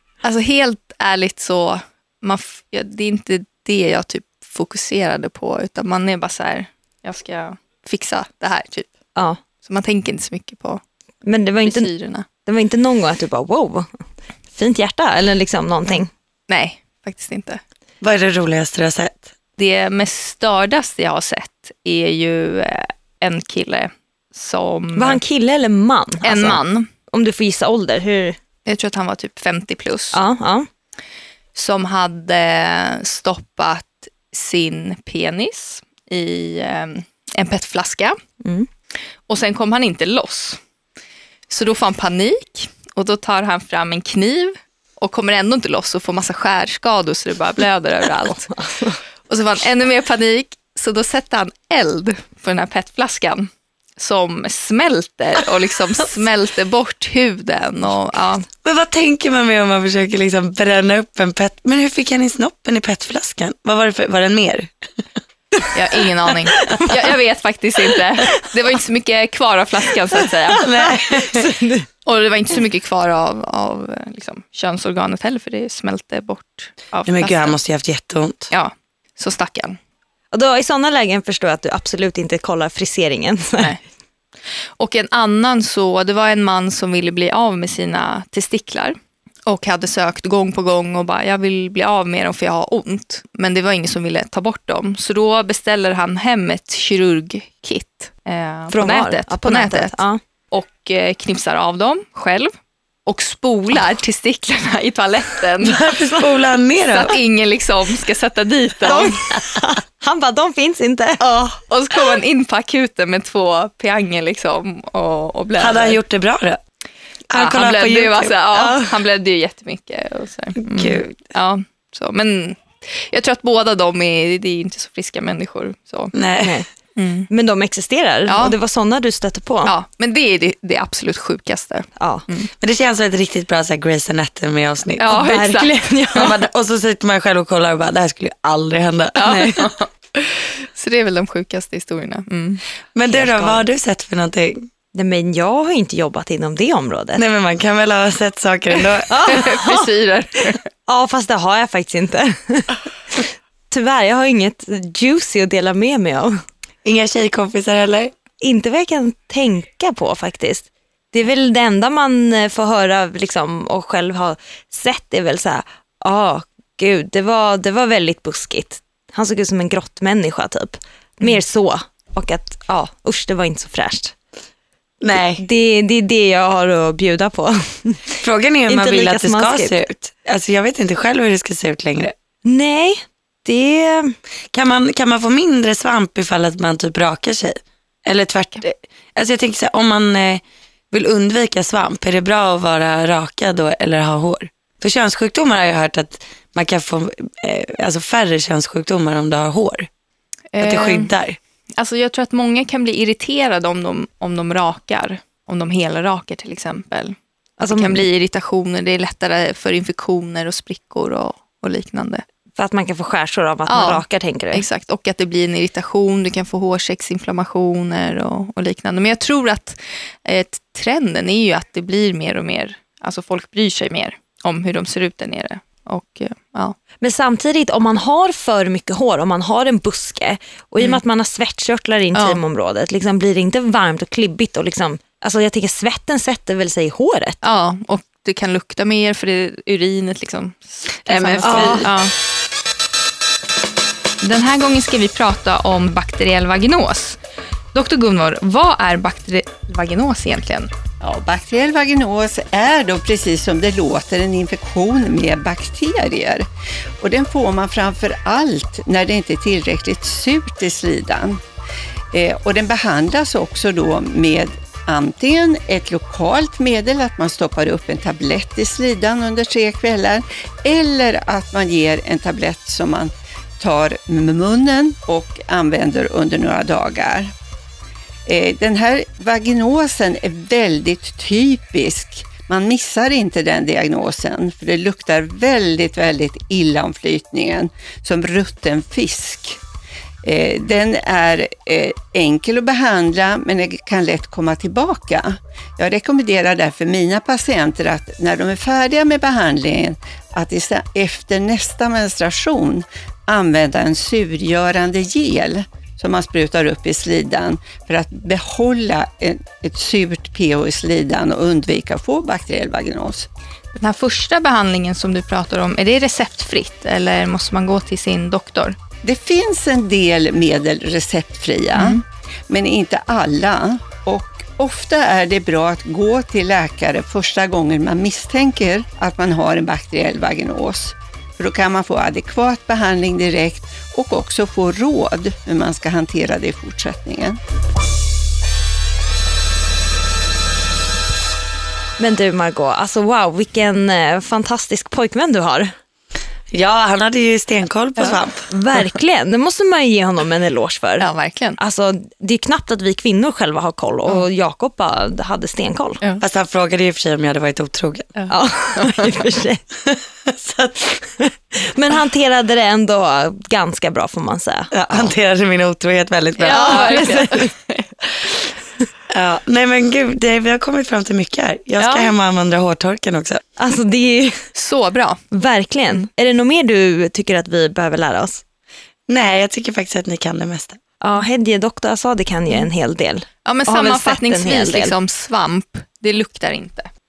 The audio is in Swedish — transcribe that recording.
alltså helt ärligt så, man, f- ja, det är inte det jag typ fokuserade på, utan man är bara så här, jag ska fixa det här typ. Ja. Så man tänker inte så mycket på Men det var, inte, frisyrerna. det var inte någon gång att du bara wow, fint hjärta eller liksom Mm. någonting. Nej, faktiskt inte. Vad är det roligaste du har sett? Det mest stördaste jag har sett är ju eh, en kille som... Var han kille eller man? en Alltså, man. Om du får gissa ålder. Hur? Jag tror att han var typ 50 plus. Ja, ja. som hade stoppat sin penis i eh, en petflaska. Mm. Och sen kom han inte loss. Så då får han panik och då tar han fram en kniv och kommer ändå inte loss och får massa skärskador så det bara blöder överallt. Och så får han ännu mer panik, så då sätter han eld på den här petflaskan som smälter och liksom smälter bort huden. Och, ja. Men vad tänker man med om man försöker liksom bränna upp en pet? Men hur fick han in snoppen i petflaskan? Vad var det för, var den mer? Jag har ingen aning. Jag, jag vet faktiskt inte. Det var inte så mycket kvar av flaskan så att säga. Nej. Och det var inte så mycket kvar av, av eh, liksom, könsorganet heller för det smälte bort av Men gud, plasten. han måste ju haft jätteont. Ja, så stackarn. Och då, I sådana lägen förstår jag att du absolut inte kollar friseringen. Nej. Och en annan så, det var en man som ville bli av med sina testiklar och hade sökt gång på gång och bara jag vill bli av med dem för jag har ont. Men det var ingen som ville ta bort dem. Så då beställer han hem ett kirurgkit eh, på Från var? nätet. Ja, på nätet. Ja. Och eh, knipsar av dem själv och spolar testiklarna i toaletten. Ah. Varför spolar han ner Så dem? att ingen liksom ska sätta dit dem. De, han bara, de finns inte. Och så kommer han in på akuten med två pianger liksom och, och blöder. Hade han gjort det bra då? Ja, han kollat blödde ju alltså, ja, Ja. han blödde ju jättemycket. Och så. här. Mm. Gud. Ja, så. Men jag tror att båda de är, det är ju inte så friska människor. Så. Nej. Men de existerar Mm. Ja. och det var sådana du stötte på. Ja, Mm. men det är det, det absolut sjukaste. Ja. Men det känns som ett riktigt bra så här, Grey's Anatomy-avsnitt. Ja, exakt. Man bara, och så sitter man själv och kollar och bara, det här skulle ju aldrig hända. Nej. Så det är väl de sjukaste historierna. Mm. Men du då, vad har du sett för någonting? Nej, men jag har ju inte jobbat inom det området. Nej men man kan väl ha sett saker ändå. Frisyrer. Ja, fast det har jag faktiskt inte. Tyvärr, jag har inget juicy att dela med mig av. Inga tjejkompisar heller? Inte vad jag kan tänka på faktiskt. Det är väl det enda man eh, får höra liksom, och själv har sett är väl så här, ja gud, det var, det var väldigt buskigt. Han såg ut som en grottmänniska typ. Mer så. Och att, ja, usch det var inte så fräscht. Nej. Det, det är det jag har att bjuda på. Frågan är hur man Inte vill lika att det ska smaskigt. se ut. Alltså jag vet inte själv hur det ska se ut längre. Nej, det... Kan man, kan man få mindre svamp ifall att man typ rakar sig? Eller tvärtom? Alltså jag tänker så här, om man eh, vill undvika svamp, är det bra att vara rakad då eller ha hår? För könssjukdomar har jag hört att man kan få eh, alltså färre könssjukdomar om du har hår. Att Eh. det skyddar. Alltså jag tror att många kan bli irriterade om de, om de rakar. Om de helrakar till exempel. Alltså, Det kan bli irritationer, det är lättare för infektioner och sprickor och, och liknande. För att man kan få skärsår av att Ja. man rakar tänker du? Exakt, och att det blir en irritation, du kan få hårsäcksinflammationer och, och liknande. Men jag tror att eh, trenden är ju att det blir mer och mer, alltså folk bryr sig mer om hur de ser ut där nere. Och, eh, ja. Men samtidigt om man har för mycket hår, om man har en buske och Mm. i och med att man har svettkörtlar i intimområdet, liksom, blir det inte varmt och klibbigt? Och liksom, alltså jag tänker svetten sätter väl sig i håret? ja, och det kan lukta mer för det, urinet liksom. Nej, men ja. fy. Ja. Den här gången ska vi prata om bakteriell vaginos. Dr Gunvor, vad är bakteriell vaginos egentligen? Ja, bakteriell vaginos är då precis som det låter en infektion med bakterier. Och den får man framför allt när det inte är tillräckligt surt i slidan. Eh, och den behandlas också då med antingen ett lokalt medel, att man stoppar upp en tablett i slidan under tre kvällar, eller att man ger en tablett som man tar med munnen och använder under några dagar. Eh, Den här vaginosen är väldigt typisk. Man missar inte den diagnosen, för det luktar väldigt, väldigt illa om flytningen, som rutten fisk. Eh, Den är eh, enkel att behandla, men den kan lätt komma tillbaka. Jag rekommenderar därför mina patienter att när de är färdiga med behandlingen, att istä- efter nästa menstruation använda en surgörande gel som man sprutar upp i slidan för att behålla en, ett surt pH i slidan och undvika att få bakteriell vaginos. Den här första behandlingen som du pratar om, är det receptfritt eller måste man gå till sin doktor? Det finns en del medel receptfria, men inte alla. Och ofta är det bra att gå till läkare första gången man misstänker att man har en bakteriell vaginos. För då kan man få adekvat behandling direkt och också få råd hur man ska hantera det i fortsättningen. Men du Margot, alltså wow vilken eh, fantastisk pojkvän du har. Ja, han hade ju stenkoll på svamp. Verkligen, det måste man ju ge honom en eloge för. Ja, verkligen. Alltså, det är knappt att vi kvinnor själva har koll och Jakob bara hade stenkoll. Ja. Fast han frågade ju i och för sig om jag hade varit otrogen. Ja, i och för sig. Så att, men hanterade det ändå ganska bra får man säga. Ja, hanterade min otrohet väldigt bra. Ja, verkligen. Ja, nej men gud, det, vi har kommit fram till mycket här. Jag ska Ja. hem och använda hårtorken också. Alltså det är ju Så bra. verkligen. Är det något mer du tycker att vi behöver lära oss? Nej, jag tycker faktiskt att ni kan det mesta. Ja, Hedje doktor jag sa det kan ju en hel del. Ja, men Och har väl sett en hel sammanfattningsvis, del. liksom, svamp, det luktar inte.